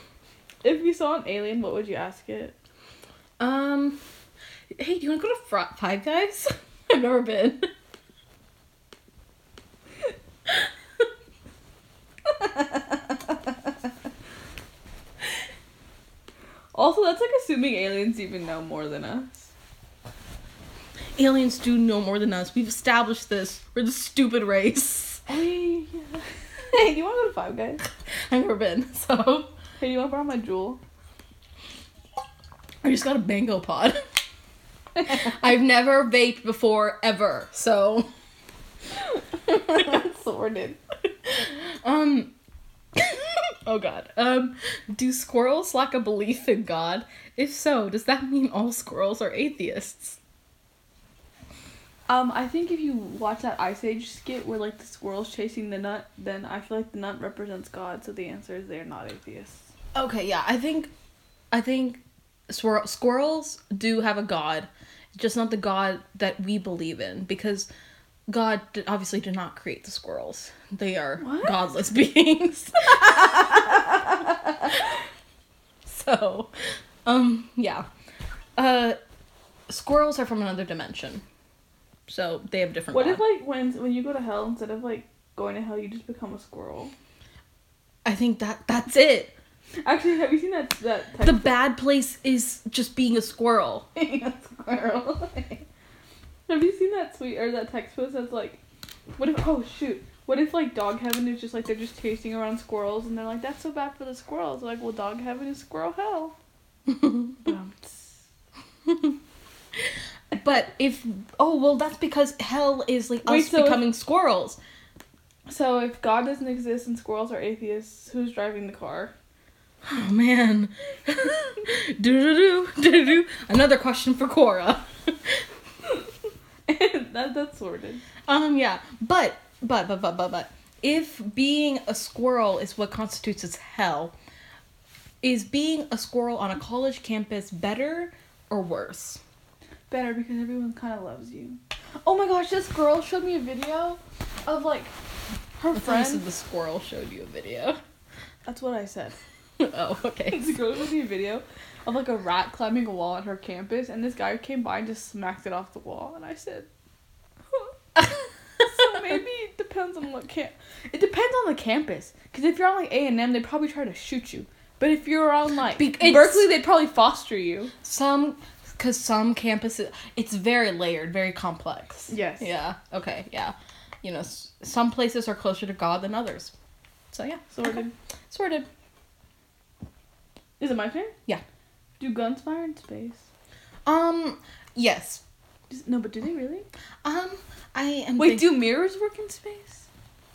if you saw an alien, what would you ask it? Um Hey, do you wanna go to Fr- Five Guys? I've never been. Also, that's like assuming aliens even know more than us. Aliens do know more than us. We've established this. We're the stupid race. Hey, yeah. hey, do you want to go to Five Guys? I've never been, so Hey, do you want to borrow my jewel? I just got a mango pod. I've never vaped before, ever. So, That's sorted. um, oh god. Um, do squirrels lack a belief in God? If so, does that mean all squirrels are atheists? Um, I think if you watch that Ice Age skit where like the squirrel's chasing the nut, then I feel like the nut represents God, so the answer is they're not atheists. Okay, yeah, I think, I think, swir- squirrels do have a god, just not the god that we believe in because God d- obviously did not create the squirrels. They are What? godless beings. so, um, yeah, uh, squirrels are from another dimension, so they have different. What god. if like when when you go to hell instead of like going to hell, you just become a squirrel? I think that that's it. Actually, have you seen that that The text bad place is just being a squirrel. being a squirrel? have you seen that sweet or that text post that's like, what if oh shoot, what if like dog heaven is just like they're just chasing around squirrels and they're like that's so bad for the squirrels. They're like well, dog heaven is squirrel hell. Um, But if oh well, that's because hell is like Wait, us so if- becoming squirrels. So if God doesn't exist and squirrels are atheists, who's driving the car? Oh man, do do do do do. Another question for Cora. that that's sorted. Um yeah, but but but but but but if being a squirrel is what constitutes as hell, is being a squirrel on a college campus better or worse? Better because everyone kind of loves you. Oh my gosh, this girl showed me a video of like her The friends of friend. the squirrel showed you a video. That's what I said. oh okay. This girl showed me a video of like a rat climbing a wall at her campus, and this guy came by and just smacked it off the wall. And I said, huh. so maybe it depends on what camp. It depends on the campus. Because if you're on like A and M, they probably try to shoot you. But if you're on like Bec- it's- Berkeley, they probably foster you. Some, because some campuses, it's very layered, very complex. Yes. Yeah. Okay. Yeah. You know, s- some places are closer to God than others. So yeah, Sorted. Okay. sorted. Is it my turn? Yeah. Do guns fire in space? Um. Yes. Is- No, but do they really? Um. I am. Wait, think- do mirrors work in space?